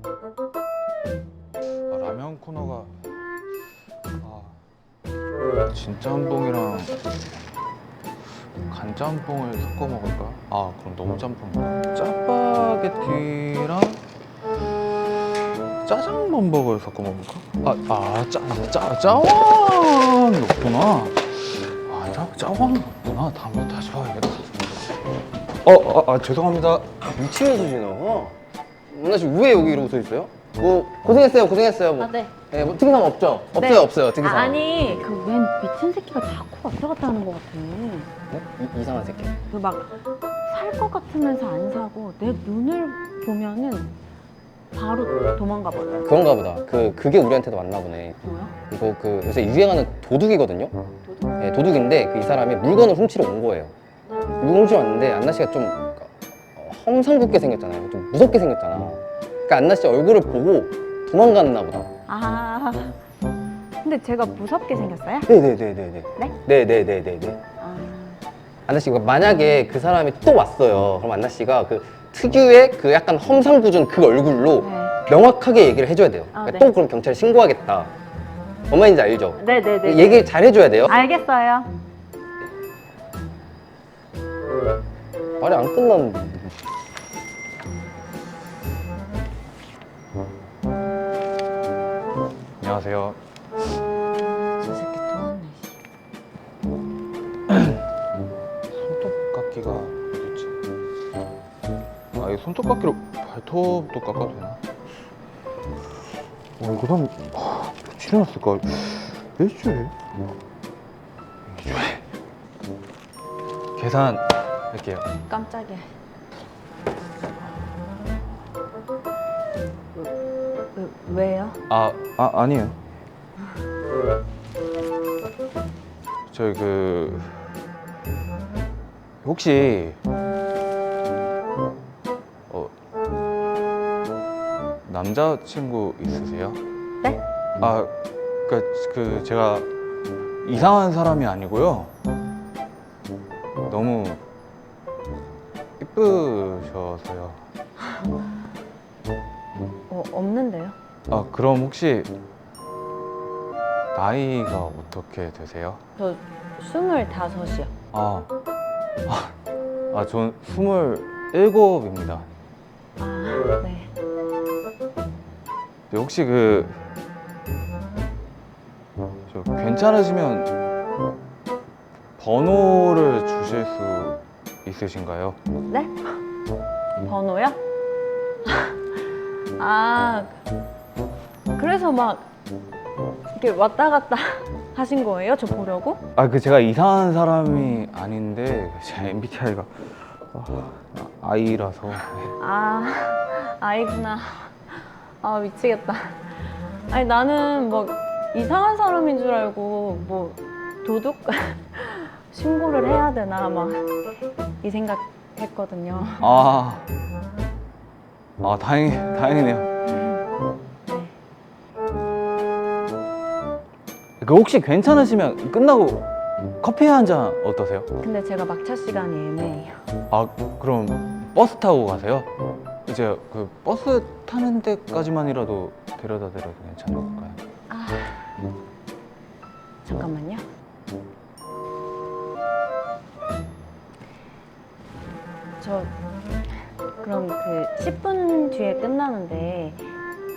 아, 라면 코너가 아 진짜 한봉이랑 간짬뽕을 섞어 먹을까? 아 그럼 너무 짬뽕 짜파게티랑 짜장 범벅을 섞어 먹을까? 아아짜짜 짜왕 없구나 아 짜, 짜왕 없구나 다음부터 다시 봐야겠다 어, 어, 아 죄송합니다 미치겠어 진호 나 지금 왜 여기 이러고 서 있어요? 뭐 고생했어요 고생했어요 뭐, 아 네. 예, 뭐 특이사항 없죠? 없어요 네. 없어요 특이사항 아, 아니 그 웬 미친 새끼가 자꾸 왔다 갔다 하는 것 같아. 네? 이, 이상한 새끼 그막살 것 같으면서 안 사고 내 눈을 보면은 바로 도망가 버려요. 그런가 보다 그, 그게 우리한테도 왔나 보네 뭐야? 이거 그 요새 유행하는 도둑이거든요 도둑? 네, 도둑인데 그 이 사람이 물건을 훔치러 온 거예요 훔치러 왔는데 안나 씨가 좀 어, 험상궂게 생겼잖아요 좀 무섭게 생겼잖아 그러니까 안나 씨 얼굴을 보고 도망갔나 보다 아 근데 제가 무섭게 생겼어요? 네네네네네 네? 네네네네네 아, 안나 씨가 만약에 그 사람이 또 왔어요. 그럼 안나 씨가 그 특유의 그 약간 험상궂은 그 얼굴로 네. 명확하게 얘기를 해줘야 돼요. 아, 그러니까 네. 또 그럼 경찰에 신고하겠다. 뭔 말인지 알죠? 네네네. 얘기 잘 해줘야 돼요. 알겠어요. 말이 안 끝났는데. 안녕하세요 저 새끼 또 왔네. 씨. 손톱깎이가 어딨지? 아, 이 손톱깎이로 발톱도 깎아도 되나? 어, 이거 한 아, 며칠 해놨을까? 일주일? 일주일. 계산 할게요. 깜짝이야. 왜, 왜요? 아, 아 아니에요. 저희 그 혹시 어 남자 친구 있으세요? 네? 아, 그러니까 그 제가 이상한 사람이 아니고요. 너무 이쁘셔서요. 어, 없는데요? 아, 그럼 혹시 나이가 어떻게 되세요? 저 스물다섯이요. 아, 아, 아, 전 스물일곱입니다. 아, 네. 네, 혹시 그, 저 괜찮으시면 번호를 주실 수 있으신가요? 네? 번호요? 아, 그래서 막 이렇게 왔다 갔다 하신 거예요? 저 보려고? 아, 그 제가 이상한 사람이 아닌데 제 MBTI가 아이라서. 아, 아이구나. 아, 미치겠다. 아니, 나는 뭐 이상한 사람인 줄 알고 뭐 도둑 신고를 해야 되나 막 이 생각 했거든요. 아, 아 다행 다행이네요. 네. 그 혹시 괜찮으시면 끝나고 커피 한 잔 어떠세요? 근데 제가 막차 시간이 애매해요. 아 그럼 버스 타고 가세요? 이제 그 버스 타는 데까지만이라도 데려다 드려도 괜찮을까요? 아, 잠깐만요. 저 그럼 그 10분 뒤에 끝나는데